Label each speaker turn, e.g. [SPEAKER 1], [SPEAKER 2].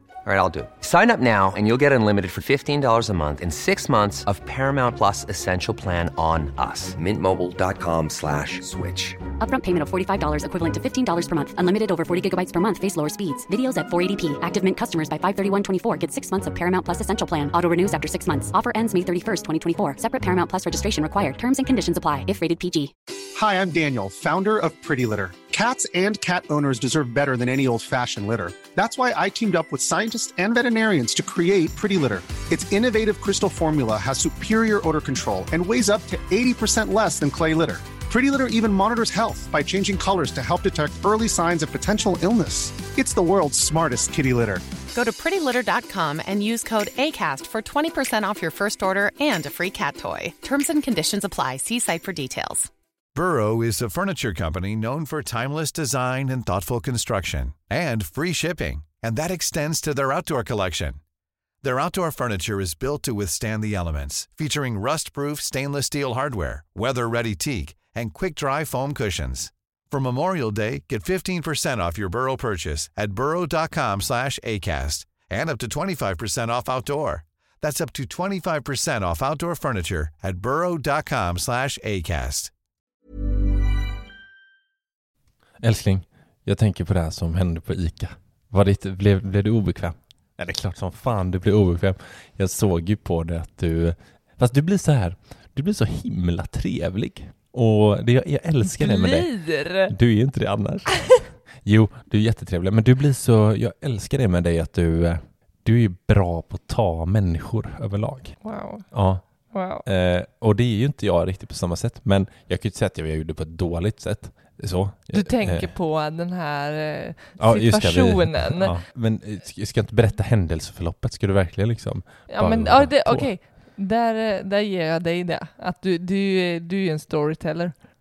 [SPEAKER 1] All right, I'll do. it. Sign up now and you'll get unlimited for $15 a month in six months of Paramount Plus Essential Plan on us. Mintmobile.com slash switch.
[SPEAKER 2] Upfront payment of $45 equivalent to $15 per month. Unlimited over 40 gigabytes per month. Face lower speeds. Videos at 480p. Active Mint customers by 531.24 get six months of Paramount Plus Essential Plan. Auto renews after six months. Offer ends May 31st, 2024. Separate Paramount Plus registration required. Terms and conditions apply if rated PG.
[SPEAKER 3] Hi, I'm Daniel, founder of Pretty Litter. Cats and cat owners deserve better than any old fashioned litter. That's why I teamed up with scientists and veterinarians to create Pretty Litter. Its innovative crystal formula has superior odor control and weighs up to 80% less than clay litter. Pretty Litter even monitors health by changing colors to help detect early signs of potential illness. It's the world's smartest kitty litter.
[SPEAKER 4] Go to prettylitter.com and use code ACAST for 20% off your first order and a free cat toy. Terms and conditions apply. See site for details.
[SPEAKER 5] Burrow is a furniture company known for timeless design and thoughtful construction and free shipping, and that extends to their outdoor collection. Their outdoor furniture is built to withstand the elements, featuring rust-proof stainless steel hardware, weather-ready teak, and quick-dry foam cushions. For Memorial Day, get 15% off your Burrow purchase at burrow.com/acast and up to 25% off outdoor. That's up to 25% off outdoor furniture at burrow.com/acast.
[SPEAKER 6] Älskling, jag tänker på det här som hände på ICA. Var det, blev, blev du obekväm? Mm. Ja, det är klart som fan du blev obekväm. Jag såg ju på det att du... Fast du blir så här, du blir så himla trevlig. Och det, jag, jag älskar det med dig.
[SPEAKER 7] Blir!
[SPEAKER 6] Du är ju inte det annars. Jo, du är jättetrevlig, men du blir så... Jag älskar det med dig att du... eh, Du är ju bra på att ta människor överlag.
[SPEAKER 7] Wow,
[SPEAKER 6] Ja.
[SPEAKER 7] wow.
[SPEAKER 6] Eh, och det är ju inte jag riktigt på samma sätt, men jag kan ju inte säga att jag gjorde det på ett dåligt sätt. Så.
[SPEAKER 7] Du
[SPEAKER 6] Eh,
[SPEAKER 7] tänker
[SPEAKER 6] eh,
[SPEAKER 7] på den här eh,
[SPEAKER 6] ja, just det, vi-
[SPEAKER 7] situationen. Ja,
[SPEAKER 6] Ja, men eh, ska- ska jag inte berätta händelseförloppet? Ska du verkligen liksom?
[SPEAKER 7] men
[SPEAKER 6] bara
[SPEAKER 7] ja, det-
[SPEAKER 6] på.
[SPEAKER 7] okej. Där, eh, där ger jag dig det. Att du, du, eh, du är ju en storyteller.